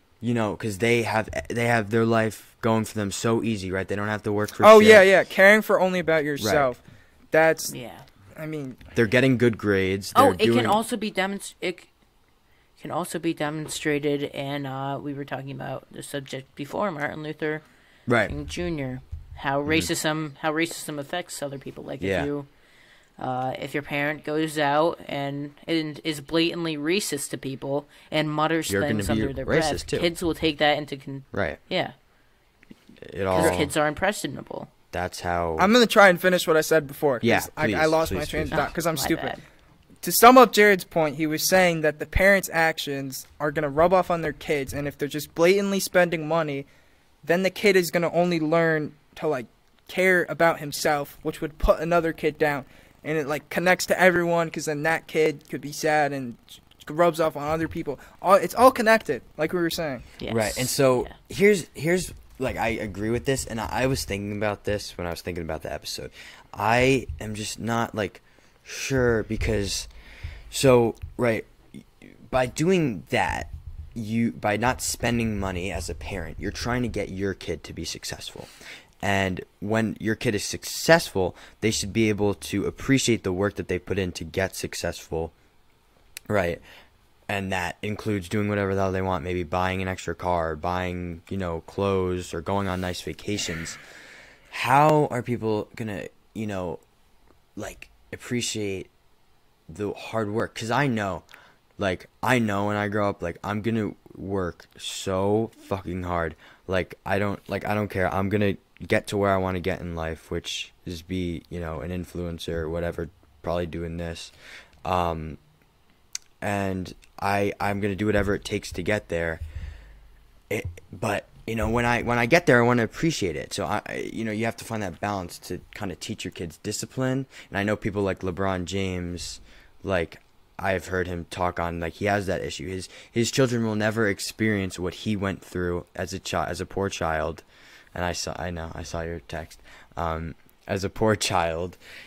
you know because they have they have their life going for them so easy right they don't have to work for oh shit. yeah, yeah. Caring for only about yourself. That's. Yeah. I mean, they're getting good grades Oh, it doing can also be demonst- it can also be demonstrated and uh, we were talking about the subject before Martin Luther right King Jr. How racism how racism affects other people. Like Yeah. if you Uh, if your parent goes out and, and is blatantly racist to people and mutters You're things under their racist, breath, too. kids will take that into con- Right. yeah, It all. because kids are impressionable. That's how. I'm gonna try and finish what I said before. 'cause Yeah, I, I please, lost my train of thought because I'm My stupid. bad. to sum up Jared's point, he was saying that the parents' actions are going to rub off on their kids, and if they're just blatantly spending money, then the kid is going to only learn to like care about himself, which would put another kid down, and it like connects to everyone because then that kid could be sad and rubs off on other people. All it's all connected, like we were saying. Yes. Right. And so Yeah. here's here's like I agree with this, and I, I was thinking about this when I was thinking about the episode. I am just not like sure because so right by doing that you by not spending money as a parent you're trying to get your kid to be successful. And when your kid is successful they should be able to appreciate the work that they put in to get successful right? And that includes doing whatever the hell they want maybe buying an extra car buying you know clothes or going on nice vacations. How are people gonna you know like appreciate the hard work? Because i know like i know when i grow up like i'm gonna work so fucking hard. Like i don't like i don't care. I'm gonna get to where i want to get in life which is be you know an influencer or whatever probably doing this. Um and i i'm gonna do whatever it takes to get there. It, but you know when i when i get there i want to appreciate it. So i you know you have to find that balance to kind of teach your kids discipline. And i know people like lebron james like i've heard him talk on like he has that issue. His his children will never experience what he went through as a child as a poor child. And i saw i know i saw your text. Um as a poor child.